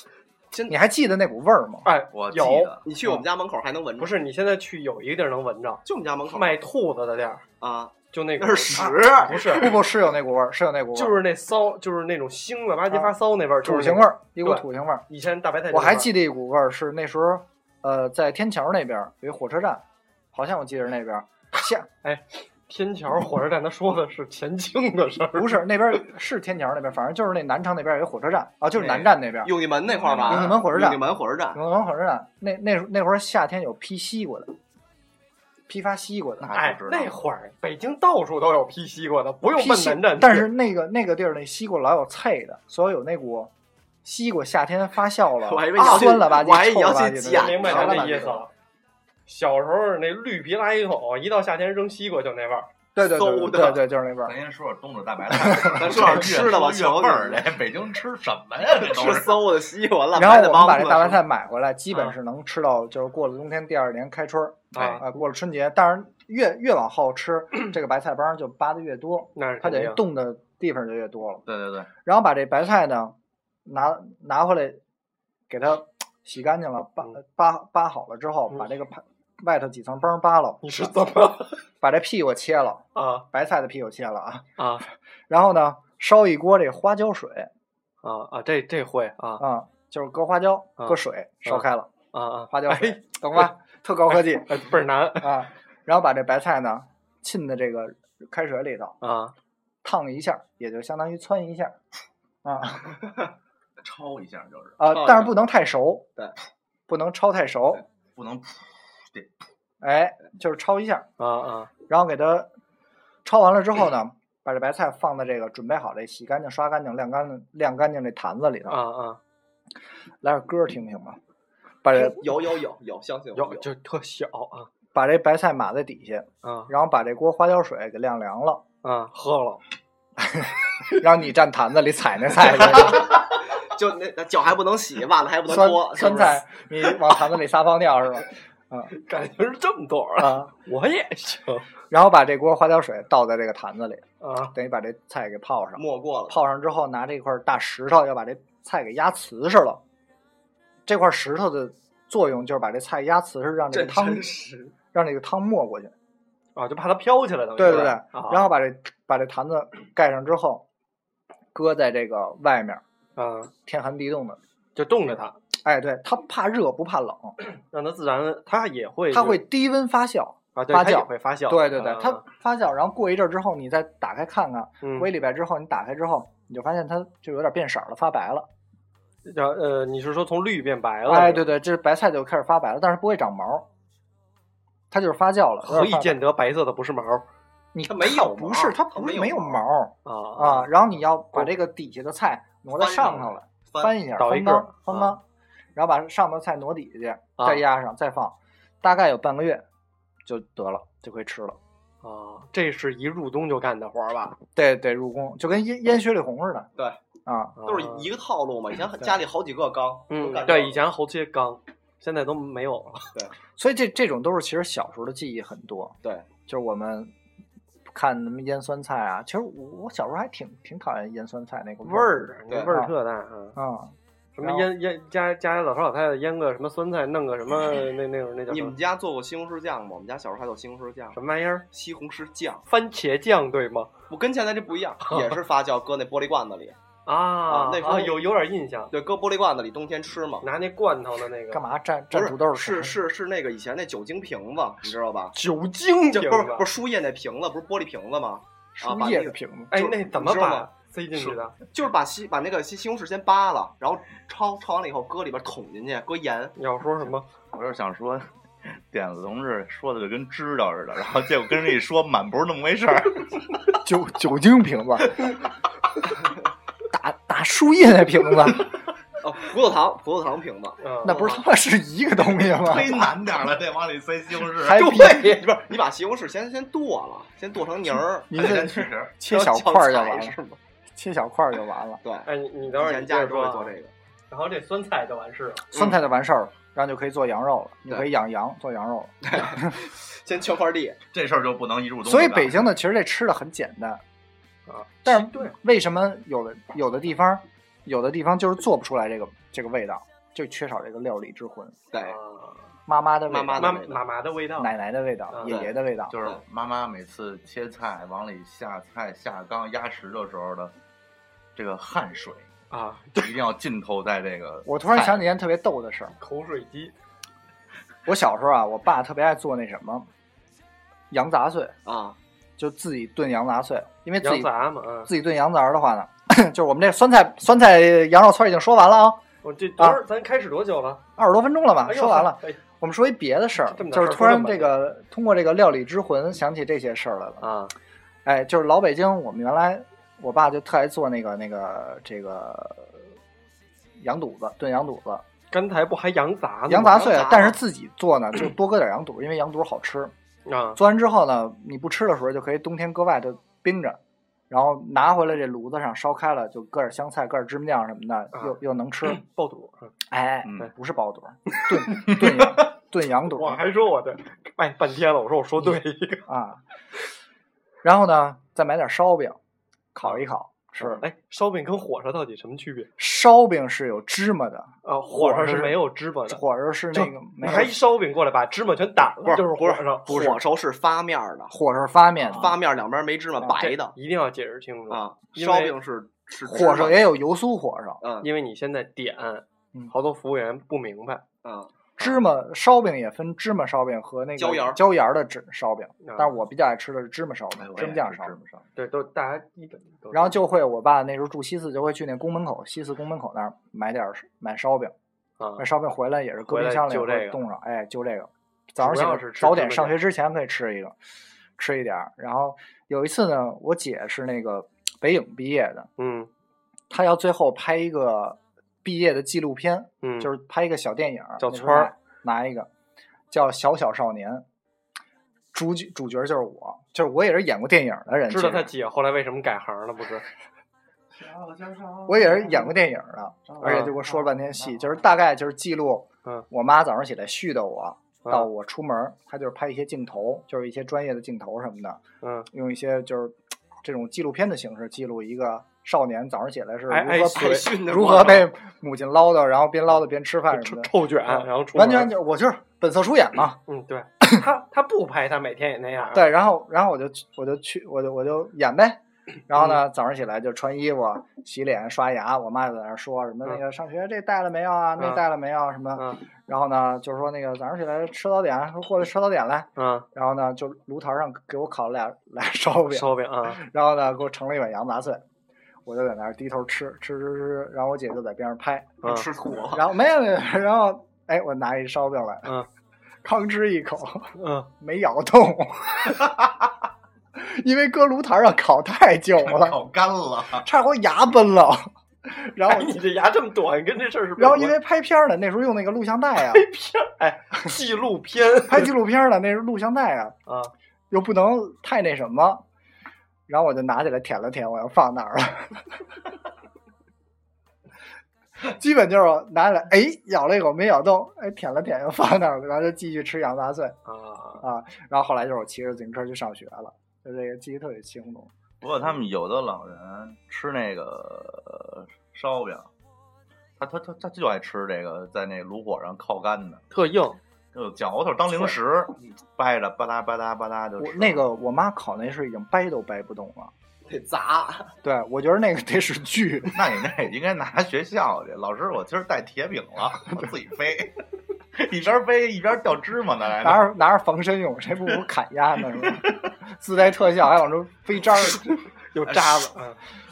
真你还记得那股味儿吗？哎，我记有得你去嗯我们家门口还能闻着，不是？你现在去有一个地儿能闻着，就我们家门口卖兔子的店儿，啊，就那个啊那是屎。不是， 不不，是有那股味儿，是有那股味儿，就是那骚，就是那种腥的吧唧发骚那啊味儿，就是土腥那个味。儿，一股对土腥味儿。以前大白菜，我还记得一股味儿是那时候，呃，在天桥那边儿有一火车站，好像我记得是那边儿下天桥火车站，他说的是前清的事儿。不是那边儿是天桥那边儿，反正就是那南昌那边儿有一火车站啊，就是南站那边儿永定门那块儿吧？永定门火车站永定门火车站，永定门火车站。那那那会儿夏天有批西瓜的，批发西瓜的，那哎不知，道那会儿北京到处都有批西瓜的，不用批奔西南站去。但是那个那个地儿那西瓜老有脆的，所以有那股西瓜夏天发酵了，啊我还以为你要去酸了吧唧，我还以为臭你了要吧去唧捡的，呢明白甜他了吧那唧意的思。啊了。小时候那绿皮拉一口，一到夏天扔西瓜就那味儿。对对对馊对的对对，就是那味咱儿。先说说冬储大白菜，咱说点吃的吧，越说求越味儿你来。北京吃什么呀？这都吃是馊的西瓜，烂然后白的我们把梆这子。嗯大白菜买回来，基本啊是能吃到，就是过了冬天，第二年开春儿哎啊，啊，过了春节。当然，越越往后吃这个白菜帮就扒的越多，那是它肯等于啊定。冻的地方就越多了。对对对，然后把这白菜呢拿拿回来，给它洗干净了，扒嗯扒扒好了之后，嗯把这个盘外头几层帮扒了，你是怎么把这屁股切了，啊白菜的屁股切了啊。啊然后呢，烧一锅这花椒水啊啊？这这会啊啊、就是搁花椒、嗯啊搁水烧开了，啊啊！花椒水哎，懂吧？特高 科技。哎倍儿难啊，然后把这白菜呢浸在这个开水里头啊！烫一下，也就相当于汆一下 啊焯一下就是，啊烫，一但下是不能太熟，对，不能焯太熟，不能哎，就是焯一下，啊啊然后给它焯完了之后呢，把这白菜放在这个准备好这洗干净、刷干净、晾干净、晾干净这坛子里头，啊啊！来首歌听听吧。把这有有有有，相信我有就特小啊把这白菜码在底下，啊然后把这锅花椒水给晾凉了，啊！ 喝了然后你站坛子里踩那菜去，就那那脚还不能洗，袜子还不能酸脱，酸菜，你往坛子里撒泡尿是吧？感情是这么多啊！啊，我也行然后把这锅花椒水倒在这个坛子里，啊等于把这菜给泡上。没过了。泡上之后，拿这块大石头要把这菜给压瓷实了。这块石头的作用就是把这菜压瓷实，让这这个汤真实，让这个汤没过去。啊！就怕它飘起来等于对对是对，啊然后把这把这坛子盖上之后，搁在这个外面，啊，天寒地冻的。就冻着它，哎，对，它怕热不怕冷，让它自然，它也会它就会低温发酵。啊，对，发它也酵会发酵。对对对啊，它发酵，然后过一阵儿之后，你再打开看看，嗯过一礼拜之后，你打开之后，你就发现它就有点变色儿了，发白了。然后哎呃，你是说从绿变白了？哎，对对，这白菜就开始发白了，但是不会长毛。它就是发酵了。有何以点发见得白色的不是毛儿你它没有不毛是，它它不没是有没有毛毛儿啊啊，然后你要把这个底下的菜挪到翻上上头了，翻翻一下，倒一翻个儿缸，翻缸，然后把上头的菜挪底下去，啊再压上，再放，大概有半个月就得了，就可以吃了。啊！这是一入冬就干的活儿吧？对对，入宫就跟腌腌雪里红似的。对啊，都是啊一个套路嘛。以前家里好几个缸，都嗯干，这对，个以前侯街缸，现在都没有了。所以这这种都是其实小时候的记忆很多。对，就是我们看什么腌酸菜啊，其实我我小时候还挺挺讨厌腌酸菜那个味儿，对味儿特大啊！啊、什然么后腌腌家家老头老太太腌个什么酸菜，弄个 什么那那种那叫你什们么家做过西红柿酱吗？我们家小时候还做西红柿酱，什么玩意儿？西红柿酱，番茄酱对吗？我跟现在这不一样，也是发酵，搁那玻璃罐子里，啊那时候啊有有点印象，对，搁玻璃罐子里冬天吃嘛。拿那罐头的那个干？嘛蘸不蘸土豆是儿吃是是是那个以前那酒精瓶子，你知道吧？酒精就瓶不是子不是输液那瓶子，不是玻璃瓶子吗？啊把输那液的个瓶子。哎就，是那怎你么知道把吗塞进去是的？就是把西把那个西西红柿先扒了，然后焯焯完了以后搁里边捅进去，搁盐。你要说什么？我就是想说，点子同志说的就跟知道似的，然后结果跟人一说，满不是那么回事 儿。酒酒精瓶子，打打输液那瓶 子，哦，葡萄糖葡萄糖瓶子，嗯那不是他妈是一个东西吗？忒难点儿了，再往里塞西红柿，还比你不是你把西红柿先先剁了，先剁成泥儿，你还得这先去皮儿。切小块儿就要完了，是吗？切小块儿就完了，对，哎，你你等会以儿前你家里接着都说会啊做这个。然后这酸菜就完事了。酸菜就完事儿了，然后就可以做羊肉了，你对可以养羊做羊肉了。先圈块地，这事儿就不能一入冬就干。所以北京的其实这吃的很简单啊，但是对为什么有的有的地方有的地方就是做不出来这个这个味道，就缺少这个料理之魂，对，啊妈妈的味道，妈妈的妈味道妈妈的味道，奶奶的味道啊，爷爷的味道，就是妈妈每次切菜往里下菜下缸压实的时候的这个汗水，啊，一定要浸透在这个。我突然想起一件特别逗的事儿，口水鸡我小时候啊，我爸特别爱做那什么羊杂碎，啊，就自己炖羊杂碎，因为自羊己杂嘛，嗯，自己炖羊杂儿的话呢， 就是我们这酸菜酸菜羊肉串已经说完了啊，我这多少咱开始多久了？二十多分钟了吧，哎呦说完了。，哎我们说一别的事儿这么，点就事儿是突然这个通过这个料理之魂想起这些事儿来了。啊，哎，就是老北京，我们原来我爸就特爱做那个那个这个羊肚子炖羊肚子，刚才不还羊杂呢吗？羊杂碎啊羊杂，但是自己做呢就多搁点羊肚，因为羊肚好吃。啊，做完之后呢，你不吃的时候就可以冬天搁外头冰着，然后拿回来这炉子上烧开了，就搁点香菜，搁点芝麻酱什么的，又又能吃。爆肚。啊嗯哎，嗯不是包肚，炖炖羊炖羊肚。我还说我的，哎，半天了，我说我说对一个。啊，然后呢，再买点烧饼，烤一烤。是哎，烧饼跟火烧到底什么区别？烧饼是有芝麻的，啊，火烧火是烧没有芝麻的，或者是那个你没还一有，烧饼过来把芝麻全打不了，是就是不火是烧。不是火烧是发面儿的，火烧发面，发面儿两边没芝麻，啊嗯白的一定要解释清楚！啊。因烧为饼是是芝麻火烧也有油酥火烧，嗯因为你现在点嗯，好多服务员不明白。啊嗯，芝麻烧饼也分芝麻烧饼和那个椒盐儿椒盐儿的芝烧饼，啊但是我比较爱吃的是芝麻烧哎饼，我芝也麻酱是烧芝饼。麻烧。对，都大家一本都。然后就会，我爸那时候住西四，就会去那宫门口西四宫门口那儿买点儿买烧饼，啊那，烧饼回来也是搁回冰来箱里就或者这个冻上，哎，就这个。早上主起要来是吃早芝点麻上酱学之前可以吃一个，吃一点儿。然后有一次呢，我姐是那个北影毕业的，嗯她要最后拍一个毕业的纪录片，嗯，就是拍一个小电影儿，叫那时候川儿拿拿一个叫《小小少年》，主角主角就是我，就是我也是演过电影的人，知道其他实姐后来为什么改行了不是？啊我也是演过电影的，而且就给我说了半天戏，哦就是大概就是记录嗯，我妈早上起来絮叨我。啊到我出门儿，他就是拍一些镜头，就是一些专业的镜头什么的，嗯，用一些就是这种纪录片的形式记录一个少年早上起来是如挨挨何训被训的如过何程被母亲唠叨，然后边唠叨边吃饭什臭么的，臭卷，啊然后出完门全就我就是本色出演嘛。嗯，对他他不拍，他每天也那样。，对，然后然后我就去我就去我就我就演 呗。然后嗯呢，早上起来就穿衣服、洗脸、刷牙，我妈就在那儿说什么那个上学这带了没有啊，那嗯带了没有啊什么。嗯然后呢，就说那个早上起来吃早点，说过来吃早点来。嗯，然后呢，就炉头上给我烤了俩俩烧饼，烧饼啊，然后呢，给我盛了一碗羊杂碎，我就在那儿低头吃吃吃吃，然后我 姐就在边上拍，嗯吃吐了。然后没有没有，然后哎，我拿一烧饼来，嗯，吭哧一口，嗯，没咬动， 因为搁炉台上烤太久了，烤干了，差点给我牙崩了。然后哎，你这牙这么短，跟这事儿是不是然后有因为拍片儿呢，那时候用那个录像带啊，片儿，哎，纪录片拍纪录片儿呢，那是录像带啊，啊，又不能太那什么。然后我就拿起来舔了舔，我要放那儿了。基本就是拿起来，哎，咬了一口没咬动，哎，舔了舔又放那儿了，然后就继续吃羊杂碎。啊，然后后来就是我骑着自行车去上学了，就这个记忆特别清楚。不过他们有的老人吃那个呃烧饼，他他他他就爱吃这个在那炉火上烤干的，特硬，有嚼头当零食，掰着吧嗒吧嗒吧嗒就我吃。那个我妈烤那是已经掰都掰不动了，得砸，对我觉得那个得是锯，那你那也应该拿学校去。老师，我今儿带铁饼了，我自己飞， 一边飞一边掉芝麻呢。还拿着拿着防身用，谁不如砍鸭呢？是吧？自带特效还往出飞渣儿， 有渣子。嗯，